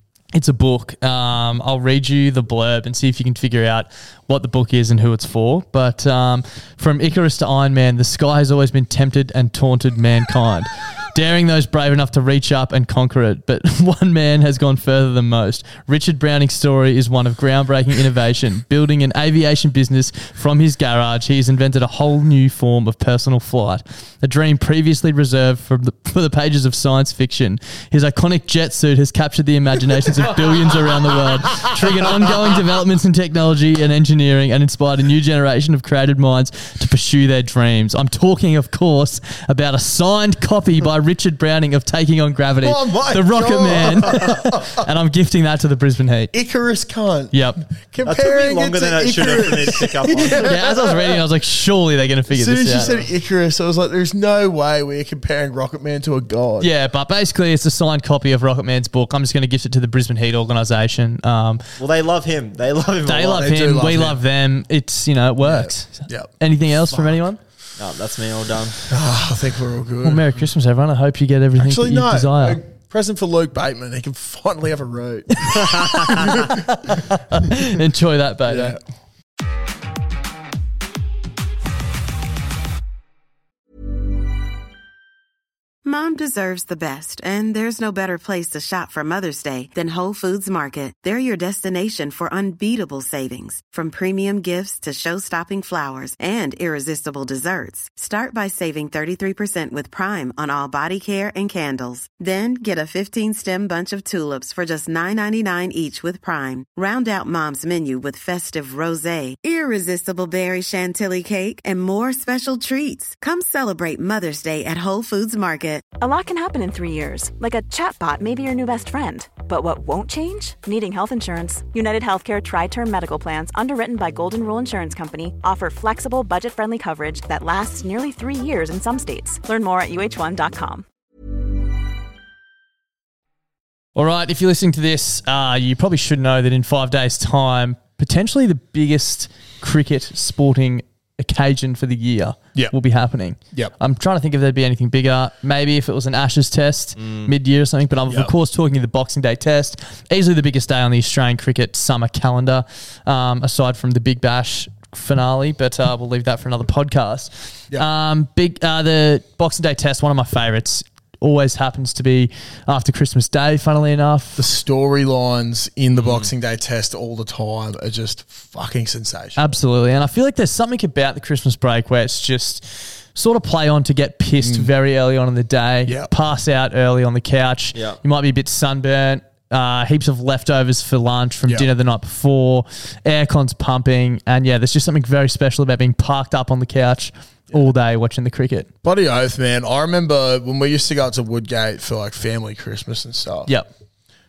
It's a book. Um, I'll read you the blurb and see if you can figure out what the book is and who it's for. But um, from Icarus to Iron Man, the sky has always been tempted and taunted mankind, daring those brave enough to reach up and conquer it. But one man has gone further than most. Richard Browning's story is one of groundbreaking innovation. Building an aviation business from his garage, he has invented a whole new form of personal flight, a dream previously reserved for the, for the pages of science fiction. His iconic jet suit has captured the imaginations of billions around the world, triggered ongoing developments in technology and engineering, and inspired a new generation of creative minds to pursue their dreams. I'm talking, of course, about a signed copy by Richard Browning of Taking on Gravity, Oh my The Rocket God. Man, and I'm gifting that to the Brisbane Heat. Icarus cunt. Yep. That took me Comparing longer it to than it should have for me to Icarus. pick up on. Yeah, as I was reading, I was like, surely they're going to figure As soon this as you out. said Icarus, I was like, there's no way we're comparing Rocket Man to a god. Yeah, but basically, it's a signed copy of Rocket Man's book. I'm just going to gift it to the Brisbane Heat organisation. Um, Well, they love him. They love him. they a lot. love Oh, They do him. love we him. love them. It's you know it works. Yeah. Yep. Anything else from anyone? No, Oh, that's me all done. I think we're all good. Well, Merry Christmas, everyone. I hope you get everything Actually, that you no. desire. A present for Luke Bateman. He can finally have a root. Enjoy that, baby. Yeah. Mom deserves the best, and there's no better place to shop for Mother's Day than Whole Foods Market. They're your destination for unbeatable savings, from premium gifts to show-stopping flowers and irresistible desserts. Start by saving 33% with Prime on all body care and candles. Then get a 15-stem bunch of tulips for just $9.99 each with Prime. Round out Mom's menu with festive rosé, irresistible berry chantilly cake, and more special treats. Come celebrate Mother's Day at Whole Foods Market. A lot can happen in three years, like a chatbot may be your new best friend. But what won't change? Needing health insurance. United Healthcare Tri Term Medical Plans, underwritten by Golden Rule Insurance Company, offer flexible, budget friendly coverage that lasts nearly three years in some states. Learn more at uh1.com. All right, if you're listening to this, uh, you probably should know that in five days' time, potentially the biggest cricket sporting occasion for the year Yeah. will be happening. Yep. I'm trying to think if there'd be anything bigger. Maybe if it was an Ashes test Mm. mid year or something, but I'm, Yeah. of course, talking the Boxing Day test. Easily the biggest day on the Australian cricket summer calendar, um, aside from the Big Bash finale, but uh, we'll leave that for another podcast. Yeah. Um, big uh, The Boxing Day test, one of my favourites. Always happens to be after Christmas Day, funnily enough. The storylines in the Hmm. Boxing Day test all the time are just fucking sensational. Absolutely. And I feel like there's something about the Christmas break where it's just sort of play on to get pissed very early on in the day, Yep. pass out early on the couch. Yep. You might be a bit sunburnt. Uh, heaps of leftovers for lunch from Yep. dinner the night before. Aircon's pumping, and yeah, there's just something very special about being parked up on the couch all day watching the cricket. Bloody oath, man. I remember when we used to go out to Woodgate for like family Christmas and stuff. Yep,